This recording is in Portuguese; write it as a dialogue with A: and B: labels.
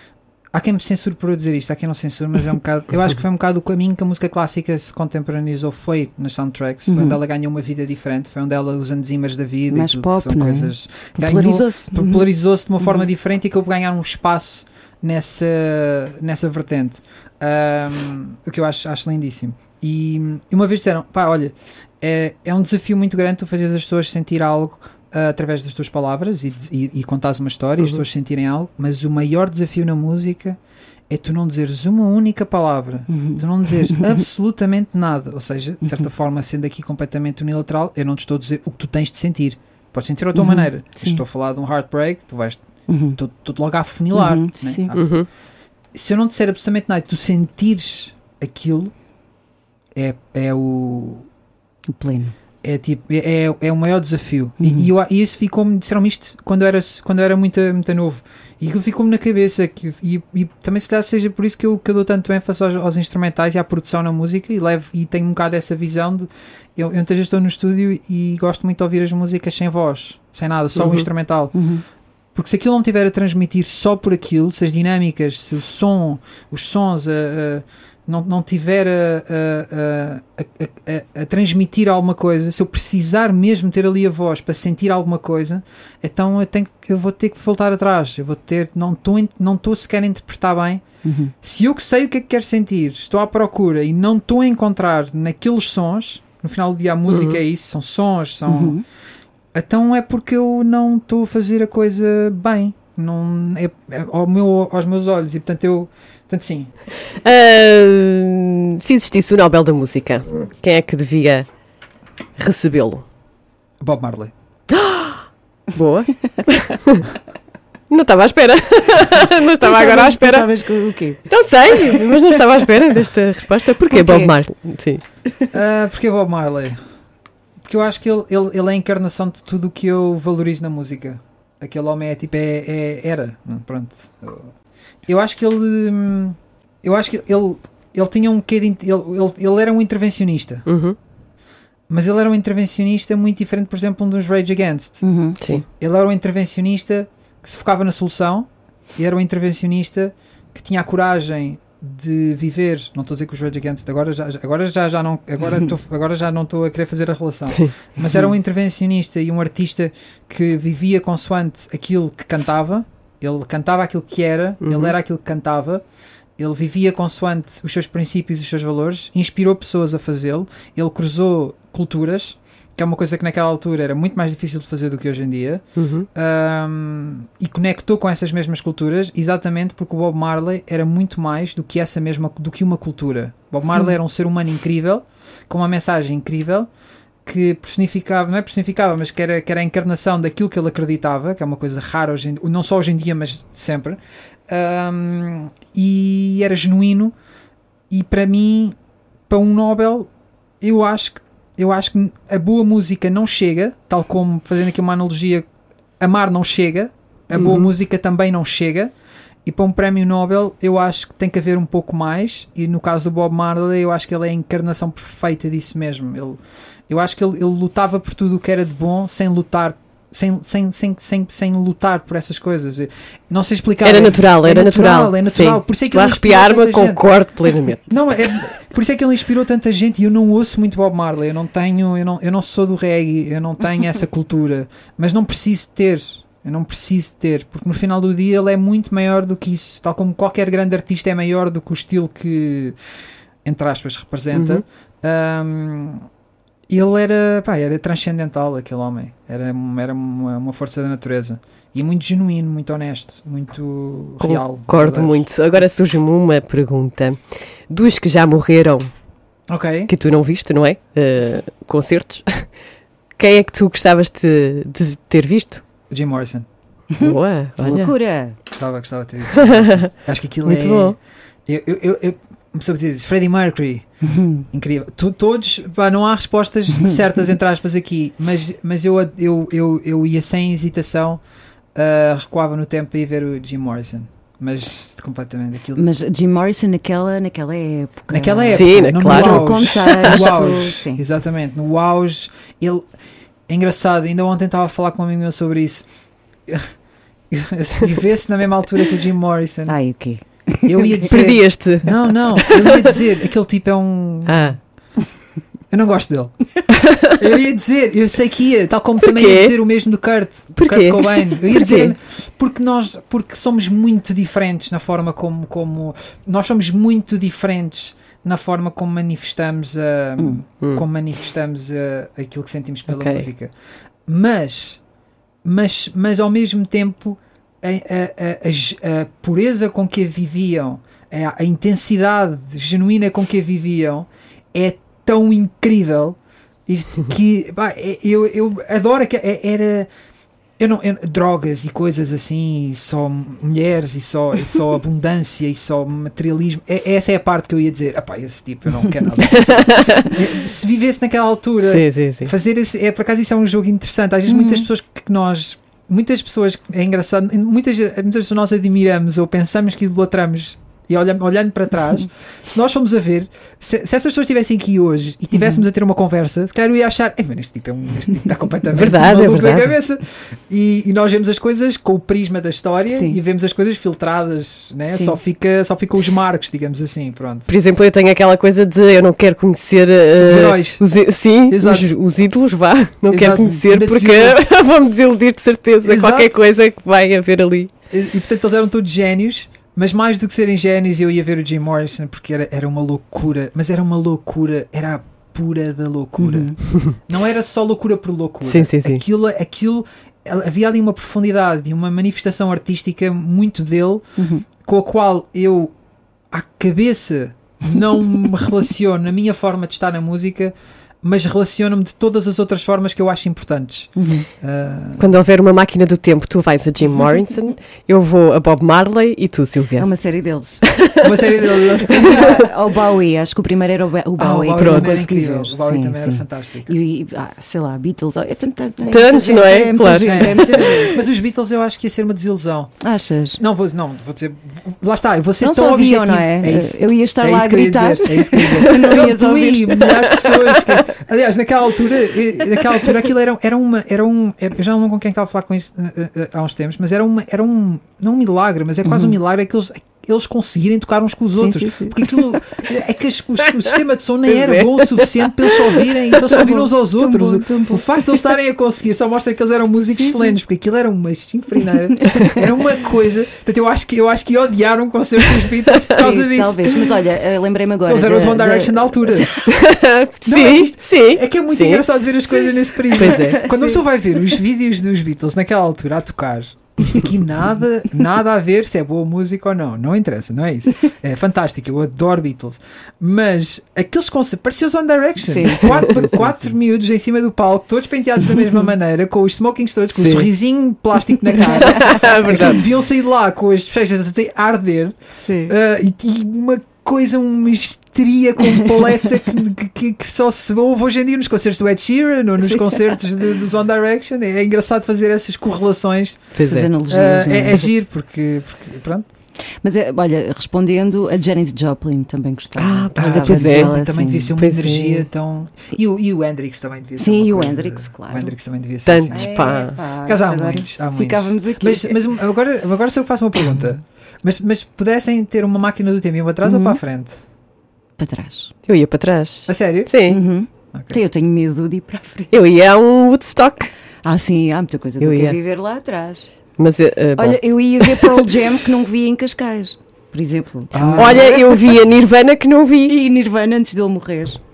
A: há quem me censure por eu dizer isto, há quem não censure, mas é um bocado. Eu acho que foi um bocado o caminho que a música clássica se contemporaneizou foi nas soundtracks. Foi
B: Uhum.
A: onde ela ganhou uma vida diferente, foi onde ela os enzimas da vida
B: Mais
A: e tudo,
B: pop,
A: são
B: é?
A: coisas.
B: Popularizou-se. Uhum.
A: popularizou-se de uma forma
B: Uhum.
A: diferente e que eu ganhar um espaço nessa, nessa vertente. Ahm, o que eu acho, acho lindíssimo. E, uma vez disseram: pá, olha, é, é um desafio muito grande tu fazeres as pessoas sentir algo ah, através das tuas palavras e, e, e contares uma história e as
C: Uhum.
A: pessoas sentirem algo, mas o maior desafio na música é tu não dizeres uma única palavra.
B: Uhum.
A: Tu não dizes absolutamente nada. Ou seja, de certa forma, sendo aqui completamente unilateral, eu não te estou a dizer o que tu tens de sentir. Podes sentir à tua
B: Uhum,
A: maneira.
B: sim.
A: Estou a falar de um heartbreak, tu vais
B: Uhum.
A: tu logo a afunilar.
B: Uhum,
A: né?
B: sim.
C: Uhum.
A: Se eu não disser absolutamente nada, tu sentires aquilo, é, é o.
B: O pleno.
A: É, tipo, é, é, é o maior desafio.
B: Uhum.
A: E, e, eu, e isso ficou-me, disseram-me isto quando eu era, quando eu era muito, muito novo. E aquilo ficou-me na cabeça. Que, e, e também se calhar seja por isso que eu, que eu dou tanto ênfase aos, aos instrumentais e à produção na música e levo e tenho um bocado essa visão de. Eu, eu estou no estúdio e gosto muito de ouvir as músicas sem voz, sem nada, só o
C: Uhum.
A: instrumental.
B: Uhum.
A: Porque se aquilo não tiver a transmitir só por aquilo, se as dinâmicas, se o som, os sons a, a- não, não tiver a, a, transmitir alguma coisa, se eu precisar mesmo ter ali a voz para sentir alguma coisa, então eu, tenho, eu vou ter que voltar atrás. Eu vou ter, não estou não sequer a interpretar bem.
B: Uhum.
A: Se eu que sei o que é que quero sentir, estou à procura e não estou a encontrar naqueles sons, no final do dia a música
C: Uhum.
A: é isso, são sons, são
B: Uhum.
A: Então é porque eu não estou a fazer a coisa bem. Não, é, é ao meu, aos meus olhos. E portanto eu. Portanto, sim.
C: Ah, se existisse o Nobel da Música, quem é que devia recebê-lo?
A: Bob Marley.
C: Boa. Não estava à espera. Não estava agora à espera.
B: Pensavas que o quê?
C: Não sei, mas não estava à espera desta resposta. Porquê,
B: Porquê?
C: Bob Marley? Sim.
A: Ah, porque Bob Marley? Porque eu acho que ele, ele, ele é a encarnação de tudo o que eu valorizo na música. Aquele homem é tipo. É, é- era. Pronto. Eu acho que ele. hum, Eu acho que ele. Ele tinha um quê de. in- Ele, ele, ele era um intervencionista.
C: Uhum.
A: mas ele era um intervencionista muito diferente, por exemplo, um dos Rage Against.
B: Uhum.
C: Sim.
A: Ele era um intervencionista que se focava na solução e era um intervencionista que tinha a coragem de viver. Não estou a dizer que os Rage Against agora já, agora já, já não agora, estou- agora já não estou a querer fazer a relação.
C: Sim.
A: Mas era um intervencionista e um artista que vivia consoante aquilo que cantava. Ele cantava aquilo que era,
C: Uhum.
A: ele era aquilo que cantava. Ele vivia consoante os seus princípios e os seus valores, inspirou pessoas a fazê-lo. Ele cruzou culturas, que é uma coisa que naquela altura era muito mais difícil de fazer do que hoje em dia
C: Uhum.
A: um, e conectou com essas mesmas culturas exatamente porque o Bob Marley era muito mais do que essa mesma do que uma cultura. Bob Marley era um ser humano incrível, com uma mensagem incrível que personificava, não é personificava, mas que era, que era a encarnação daquilo que ele acreditava, que é uma coisa rara hoje em, não só hoje em dia, mas sempre. Um, e era genuíno e para mim, para um Nobel, eu acho que eu acho que a boa música não chega, tal como fazendo aqui uma analogia, amar não chega, a boa
C: Uhum.
A: música também não chega. E para um prémio Nobel, eu acho que tem que haver um pouco mais. E no caso do Bob Marley, eu acho que ele é a encarnação perfeita disso mesmo. Ele, eu acho que ele, ele lutava por tudo o que era de bom, sem lutar, sem, sem, sem, sem, sem lutar por essas coisas. Não sei explicar.
C: Era
A: é-
C: natural,
A: é
C: era natural.
A: É natural.
C: Sim.
A: Por isso é que ele inspirou
C: arrepiar-me, concordo plenamente.
A: Não, é, por isso é que ele inspirou tanta gente e eu não ouço muito Bob Marley. Eu não tenho, eu não, eu não sou do reggae, eu não tenho essa cultura, mas não preciso ter. Eu não preciso ter, porque no final do dia ele é muito maior do que isso. Tal como qualquer grande artista é maior do que o estilo que, entre aspas, representa. Um, ele era, pá, era transcendental, aquele homem. Era, era uma, uma força da natureza. E muito genuíno, muito honesto, muito real.
C: Concordo muito. Agora surge-me uma pergunta. Dos que já morreram,
A: Ok.
C: que tu não viste, não é? Eh, concertos. Quem é que tu gostavas de, de ter visto?
A: Jim Morrison.
C: Boa, olha.
B: Loucura!
A: Gostava, gostava de ter visto. Acho que aquilo
C: Muito
A: é.
C: bom.
A: Eu, eu, eu, eu dizer Freddie Mercury, incrível. Tu- todos, pá, não há respostas certas, entre aspas, aqui, mas, mas eu, eu, eu, eu ia sem hesitação, ah, recuava no tempo para ir ver o Jim Morrison. Mas completamente aquilo.
B: Mas Jim Morrison naquela, naquela época.
A: Naquela época,
C: Sim,
A: no, no
C: claro.
B: Contexto,
A: No auge,
B: sim.
A: Exatamente, no auge. Ele, é engraçado, ainda ontem estava a falar com um amigo meu sobre isso. Eu, eu, se vivesse na mesma altura que o Jim Morrison,
B: Ai, o quê?
A: Eu ia dizer. Não, não, eu ia dizer, aquele tipo é um.
C: Ah,
A: Eu não gosto dele. Eu ia dizer, eu sei que ia, tal como também
C: Porquê?
A: ia dizer o mesmo do Kurt,
C: Porquê?
A: Kurt Cobain. Eu ia
C: Porquê?
A: dizer, porque nós, porque somos muito diferentes na forma como, como nós somos muito diferentes na forma como manifestamos a,
B: Hum.
C: Hum.
A: como manifestamos a, aquilo que sentimos pela
C: Ok.
A: música. Mas, mas, mas ao mesmo tempo a, a- a- a pureza com que a viviam, a, intensidade genuína com que a viviam é tão incrível isto que pá, é- eu, eu adoro que é- era eu não, eu- drogas e coisas assim, e só mulheres e só, e só abundância e só materialismo. É- essa é a parte que eu ia dizer. Epá, esse tipo eu não quero nada. disso." É, Se vivesse naquela altura,
C: sim, sim, sim.
A: fazer esse, é por acaso isso é um jogo interessante. Às vezes
B: Uhum.
A: muitas pessoas que nós, muitas pessoas, é engraçado, muitas, muitas vezes nós admiramos ou pensamos que idolatramos. E olhando, olhando para trás, se nós formos a ver, se, se essas pessoas estivessem aqui hoje e tivéssemos a ter uma conversa, se calhar eu ia achar, "Ei, mano, este tipo, é um, este tipo está completamente
C: Verdade, é
A: maluco da
C: verdade.
A: cabeça. E, e nós vemos as coisas com o prisma da história
B: Sim.
A: e vemos as coisas filtradas, né?
B: Sim.
A: só, fica, só ficam os marcos, digamos assim. Pronto.
C: Por exemplo, eu tenho aquela coisa de eu não quero conhecer eh,
A: Os heróis.
C: os sim, os, os ídolos, vá. Não
A: Exato.
C: quero conhecer
A: Ainda
C: porque vão-me desiludir de certeza.
A: Exato.
C: Qualquer coisa que vai haver ali.
A: E, e, portanto eles eram todos génios, mas mais do que serem génios, eu ia ver o Jim Morrison porque era, era uma loucura, mas era uma loucura, era a pura da loucura.
B: Uhum.
A: Não era só loucura por loucura.
C: Sim, sim, sim.
A: Aquilo, aquilo havia ali uma profundidade e uma manifestação artística muito dele,
B: Uhum.
A: com a qual eu, à cabeça, não me relaciono na minha forma de estar na música, mas relaciono-me de todas as outras formas que eu acho importantes.
B: Uhum.
A: Ah,
C: Quando houver uma máquina do tempo, tu vais a Jim Morrison, eu vou a Bob Marley e tu,
B: É
C: Silvia.
B: uma série deles.
A: uma série de.
B: o Bowie, acho que o primeiro era o, Ba- o
A: Ah,
B: Bowie.
A: o Bowie
B: eu não
A: também era
B: consegui
A: incrível. O Bowie
B: Sim,
A: também era
B: sim.
A: fantástico.
B: E, e, ah, sei lá, Beatles. É tanta, é
C: Tantos,
B: gente,
C: não é?
B: É
C: Claro.
B: gente, é.
A: Mas os Beatles eu acho que ia ser uma desilusão.
B: Achas?
A: Não, vou, não, vou dizer. Lá está, eu vou ser
B: Não
A: tão
B: só ouviam,
A: objetivo.
B: não é?
A: É isso.
B: Eu ia estar
A: é
B: lá a
A: ia
B: gritar.
A: dizer. É isso que eu ia dizer.
B: Tu não
A: Eu,
B: ias
A: tu
B: ouvir.
A: e milhares de pessoas. que- Aliás, naquela altura, eh, naquela altura aquilo era, era uma. Era um, era- eu já não lembro com quem é estava a falar com isto eh, eh, há uns tempos, mas era, uma, era um. Não um milagre, mas é quase um milagre é que eles, conseguirem tocar uns com os.
B: Sim,
A: outros.
B: sim, sim.
A: Porque aquilo. É que as- os- o sistema de som nem era
C: é.
A: bom o suficiente para eles ouvirem e para eles se ouvirem uns aos
B: tão
A: outros.
B: bom, tão bom.
A: O facto de eles estarem a conseguir só mostra que eles eram músicos
B: Sim, sim.
A: excelentes, porque aquilo era uma chinfrineira, era uma coisa. Portanto, eu acho que, eu acho que odiaram o concerto dos Beatles por causa
B: Sim,
A: disso.
B: talvez, mas olha, eh, lembrei-me agora.
A: Eles eram os One Direction
B: da-
A: altura.
C: sim,
A: Não, é que isto-
C: sim.
A: É que é muito
C: sim.
A: engraçado ver as coisas nesse período.
C: Pois é.
A: Quando a pessoa vai ver os vídeos dos Beatles naquela altura a tocar, isto aqui nada, nada a ver se é boa música ou não. Não interessa, não é isso. É fantástico, eu adoro Beatles. Mas aqueles concertos, parecia os One Direction.
B: Sim,
A: quatro
B: sim,
A: quatro
B: sim.
A: miúdos em cima do palco, todos penteados da mesma maneira, com os smokings todos, com o
C: Sim.
A: sorrisinho plástico na cara.
C: É
A: deviam sair lá com as fechas a arder. Ah, e, e uma coisa, uma histeria completa que, que- que, que só se ouve hoje em dia nos concertos do Ed Sheeran ou nos
B: Sim.
A: concertos de- dos One Direction. É, é engraçado fazer essas correlações.
C: Pois
B: Essas
C: é.
B: analogias,
A: Ah,
B: não é?
A: é, é giro, porque, porque pronto.
B: Mas é, olha, respondendo, a Janis Joplin também gostava.
C: Ah,
B: A
C: olha,
B: Janis
C: pois é.
B: Joplin,
A: também
B: sim.
A: devia ser uma
C: Pois é.
A: energia tão. E o, e o Hendrix também devia ser.
B: Sim, e o
A: coisa-
B: Hendrix, claro.
A: O Hendrix também devia ser.
C: Tantos,
A: assim.
C: pá.
B: pá,
A: Caso há muitos, há muitos.
B: Ficávamos aqui.
A: Mas, mas agora, agora só eu faço uma pergunta. Mas, mas pudessem ter uma máquina do tempo, iam para trás ou
B: Uhum.
A: para a frente?
B: Para trás.
C: Eu ia para trás.
A: A sério?
C: Sim.
B: Uhum.
A: Ok.
B: Então, Eu tenho medo de ir para a frente.
C: Eu ia a um Woodstock.
B: Ah, sim, há muita coisa que
C: Eu
B: eu,
C: ia.
B: viver lá atrás.
C: Mas, bom.
B: Olha, eu ia ver Pearl Jam que não vi em Cascais, por exemplo.
A: Ah.
C: Olha, eu vi a Nirvana que não vi.
B: E Nirvana antes dele morrer.